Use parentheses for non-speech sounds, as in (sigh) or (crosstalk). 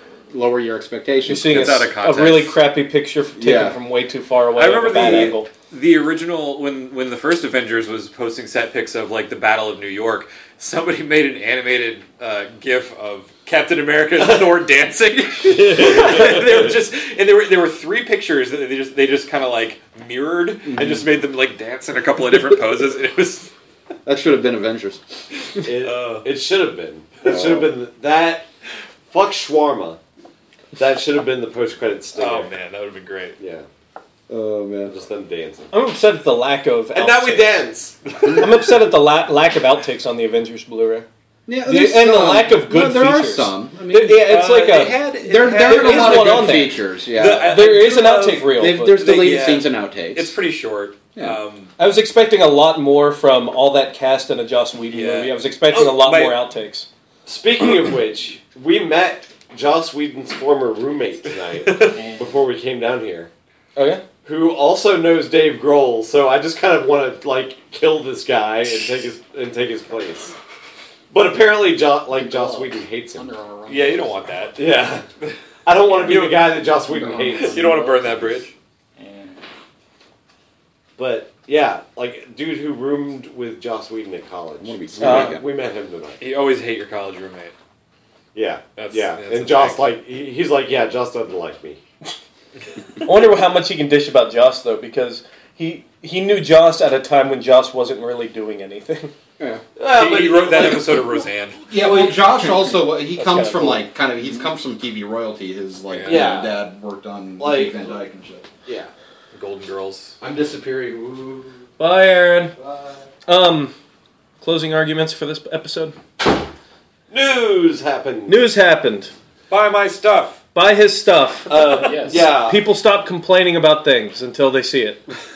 lower your You're expectations. seeing It's a, out of a context. really crappy picture f- taken Yeah. from way too far away. I remember at a bad the- angle. the original when when the first Avengers was posting set pics of like the Battle of New York, somebody made an animated uh, GIF of Captain America (laughs) and Thor dancing. they were just and there were there were three pictures that they just they just kind of like mirrored and just made them like dance in a couple of different poses. It (laughs) was That should have been Avengers. (laughs) It, Oh. it should have been. It should have been that. Fuck shawarma. That should have been the post credit stinger. oh man, that would have been great. Yeah, Oh man. just them dancing. I'm upset at the lack of. And now we outtakes. dance. (laughs) I'm upset at the la- lack of outtakes on the Avengers Blu-ray. Yeah, The- there's and the some. lack of good No, there features. are some. I mean, There- yeah, it's Uh, like they a had- there, it there had- are is a lot one of on good there. features. Yeah, The- I- there I is do an love- outtake reel. They've- but there's they- deleted yeah. scenes and outtakes. It's pretty short. Yeah. Um, I was expecting a lot more from all that cast in a Joss Whedon Yeah. movie. I was expecting Oh, a lot my- more outtakes. Speaking of which, we met Joss Whedon's former roommate (laughs) tonight before we came down here, Oh yeah, who also knows Dave Grohl. So I just kind of want to like kill this guy and take his and take his place. But apparently, jo- like Joss Whedon hates him. Under Armour Rumble. yeah, you don't want that. Yeah, I don't want to be the guy that Joss Whedon hates. (laughs) You don't want to burn that bridge. And- But yeah, like dude who roomed with Joss Whedon at college. I'm gonna be We smart met- again. we met him tonight. You always hate your college roommate. Yeah, That's- yeah. that's a and Joss fact. like he, he's like, yeah, Joss doesn't like me. I wonder how much he can dish about Joss though, because he he knew Joss at a time when Joss wasn't really doing anything. Yeah. he, he wrote that episode of Roseanne. Yeah, well, Josh also he That's comes kinda from cool. like kind of he's comes from TV royalty. His like Yeah. you know, Yeah. dad worked on Like- like Van Dyke and shit. Yeah. Golden Girls. I'm disappearing. Ooh. (laughs) Bye, Aaron. Bye. Um, closing arguments for this episode. News happened. News happened. Buy my stuff. Buy his stuff. Uh, Yes. Yeah. People stop complaining about things until they see it.